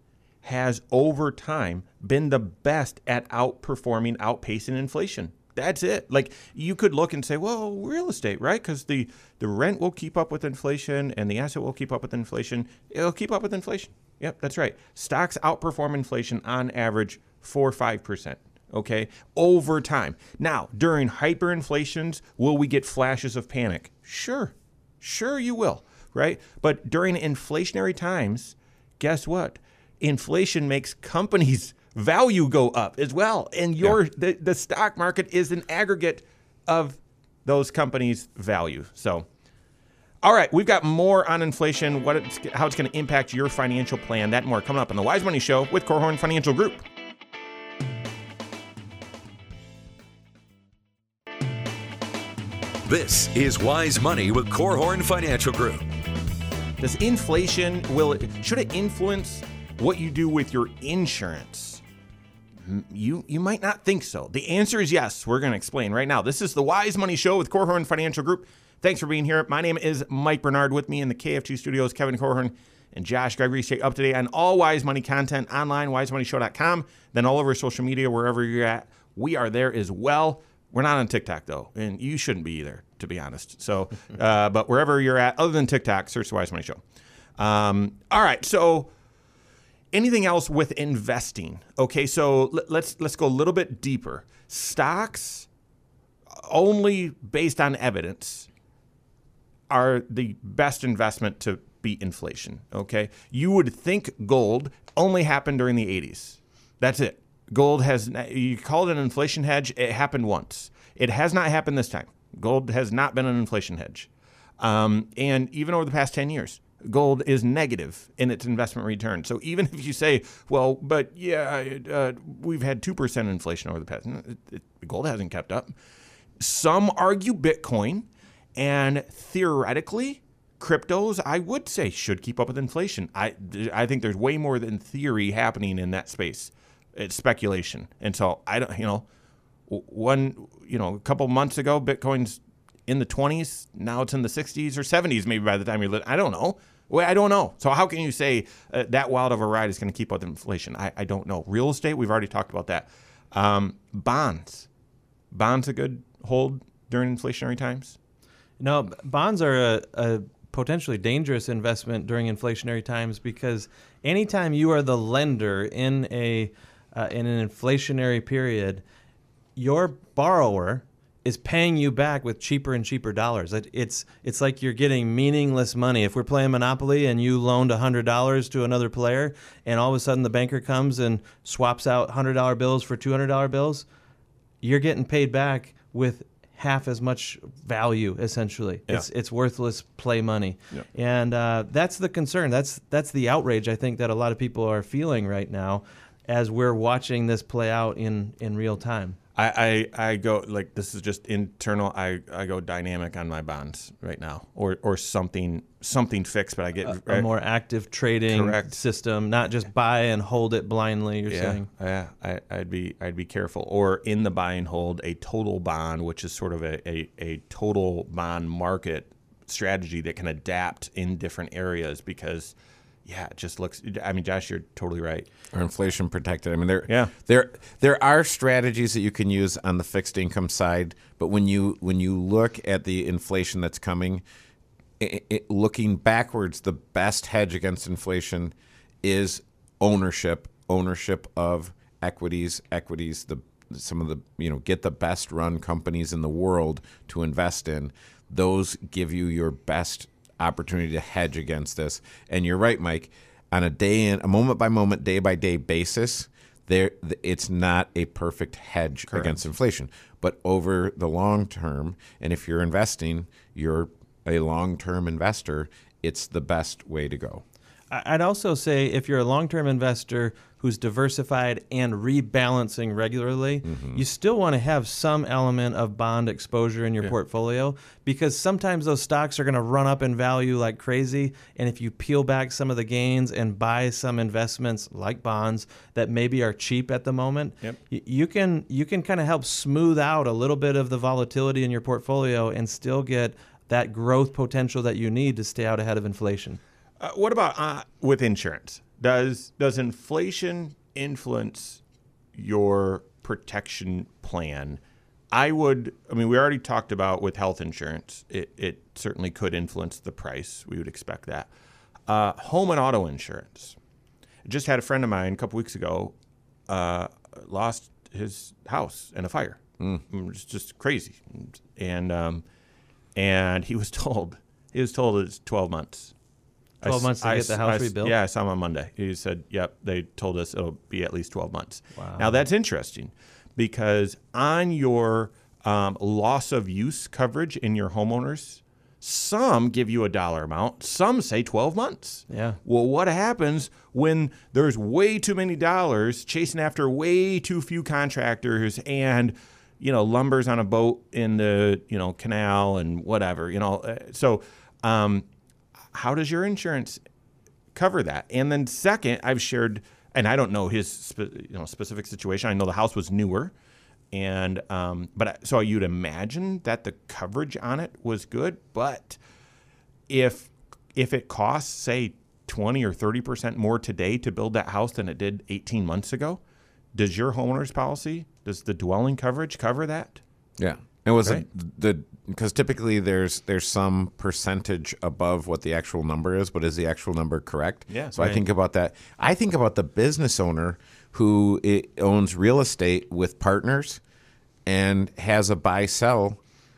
has over time been the best at outperforming, outpacing inflation. That's it. Like you could look and say, well, real estate, right? Because the the rent will keep up with inflation, and the asset will keep up with inflation. It'll keep up with inflation. Yep, that's right. Stocks outperform inflation on average four or five percent. Okay, over time. Now, during hyperinflations, will we get flashes of panic? Sure, Sure, you will, right? But during inflationary times, guess what? Inflation makes companies' value go up as well, and your the, the stock market is an aggregate of those companies' value. So, all right, we've got more on inflation, what it's, how it's going to impact your financial plan. That and more coming up on the Wise Money Show with Korhorn Financial Group. This is Wise Money with Korhorn Financial Group. Does inflation will it should it influence what you do with your insurance? You you might not think so. The answer is yes. We're going to explain right now. This is the Wise Money Show with Korhorn Financial Group. Thanks for being here. My name is Mike Bernard. With me in the KFG studios, Kevin Korhorn and Josh Gregory. Stay up to date on all Wise Money content online, wisemoneyshow.com, then all over social media, wherever you're at. We are there as well. We're not on TikTok though, and you shouldn't be either, to be honest. So, uh, but wherever you're at, other than TikTok, search the Wise Money Show. Um, all right, so anything else with investing? Okay, so let- let's let's go a little bit deeper. Stocks, only based on evidence, are the best investment to beat inflation. Okay, you would think gold only happened during the 80s. That's it. Gold has you call it an inflation hedge. It happened once. It has not happened this time. Gold has not been an inflation hedge. Um, and even over the past 10 years, gold is negative in its investment return. So even if you say, well, but yeah, uh, we've had 2% inflation over the past, it, it, gold hasn't kept up. Some argue Bitcoin, and theoretically, cryptos, I would say, should keep up with inflation. I, I think there's way more than theory happening in that space. It's speculation. And so I don't, you know, one, you know, a couple months ago, Bitcoin's in the 20s. Now it's in the 60s or 70s, maybe by the time you're, I don't know. Well, I don't know. So how can you say uh, that wild of a ride is going to keep up with inflation? I, I don't know. Real estate, we've already talked about that. Um, bonds, bonds a good hold during inflationary times. No, bonds are a, a potentially dangerous investment during inflationary times because anytime you are the lender in a uh, in an inflationary period, your borrower is paying you back with cheaper and cheaper dollars. It's it's like you're getting meaningless money. If we're playing Monopoly and you loaned hundred dollars to another player, and all of a sudden the banker comes and swaps out hundred dollar bills for two hundred dollar bills, you're getting paid back with half as much value essentially yeah. it's it's worthless play money yeah. and uh, that's the concern that's that's the outrage i think that a lot of people are feeling right now as we're watching this play out in in real time I, I, I go like this is just internal. I, I go dynamic on my bonds right now, or or something something fixed. But I get a, a more active trading correct. system, not just buy and hold it blindly. You're yeah, saying, yeah, I, I'd be I'd be careful. Or in the buy and hold, a total bond, which is sort of a, a, a total bond market strategy that can adapt in different areas because yeah, it just looks. I mean, Josh, you're totally right. Or inflation protected. I mean, there, yeah. there, there are strategies that you can use on the fixed income side, but when you when you look at the inflation that's coming, it, it, looking backwards, the best hedge against inflation is ownership, ownership of equities, equities. The some of the you know get the best run companies in the world to invest in. Those give you your best opportunity to hedge against this. And you're right, Mike. On a day in, a moment by moment, day by day basis, there it's not a perfect hedge Correct. against inflation. But over the long term, and if you're investing, you're a long term investor, it's the best way to go. I'd also say if you're a long term investor who's diversified and rebalancing regularly, mm-hmm. you still want to have some element of bond exposure in your yeah. portfolio because sometimes those stocks are going to run up in value like crazy. And if you peel back some of the gains and buy some investments like bonds that maybe are cheap at the moment, yep. y- you can you can kind of help smooth out a little bit of the volatility in your portfolio and still get that growth potential that you need to stay out ahead of inflation. Uh, what about uh, with insurance? Does does inflation influence your protection plan? I would. I mean, we already talked about with health insurance. It it certainly could influence the price. We would expect that. Uh, home and auto insurance. I just had a friend of mine a couple weeks ago uh, lost his house in a fire. Mm. It's just crazy, and um, and he was told he was told it's twelve months 12 months to I, get the house I, rebuilt? Yeah, I saw him on Monday. He said, yep, they told us it'll be at least 12 months. Wow. Now, that's interesting because on your um, loss of use coverage in your homeowners, some give you a dollar amount, some say 12 months. Yeah. Well, what happens when there's way too many dollars chasing after way too few contractors and you know lumber's on a boat in the you know canal and whatever you know uh, so um, how does your insurance cover that? And then second, I've shared, and I don't know his spe- you know specific situation. I know the house was newer, and um, but so you'd imagine that the coverage on it was good. But if if it costs say twenty or thirty percent more today to build that house than it did eighteen months ago, does your homeowner's policy does the dwelling coverage cover that? Yeah. It was right? the because typically there's there's some percentage above what the actual number is, but is the actual number correct? Yeah. So right. I think about that. I think about the business owner who owns real estate with partners and has a buy sell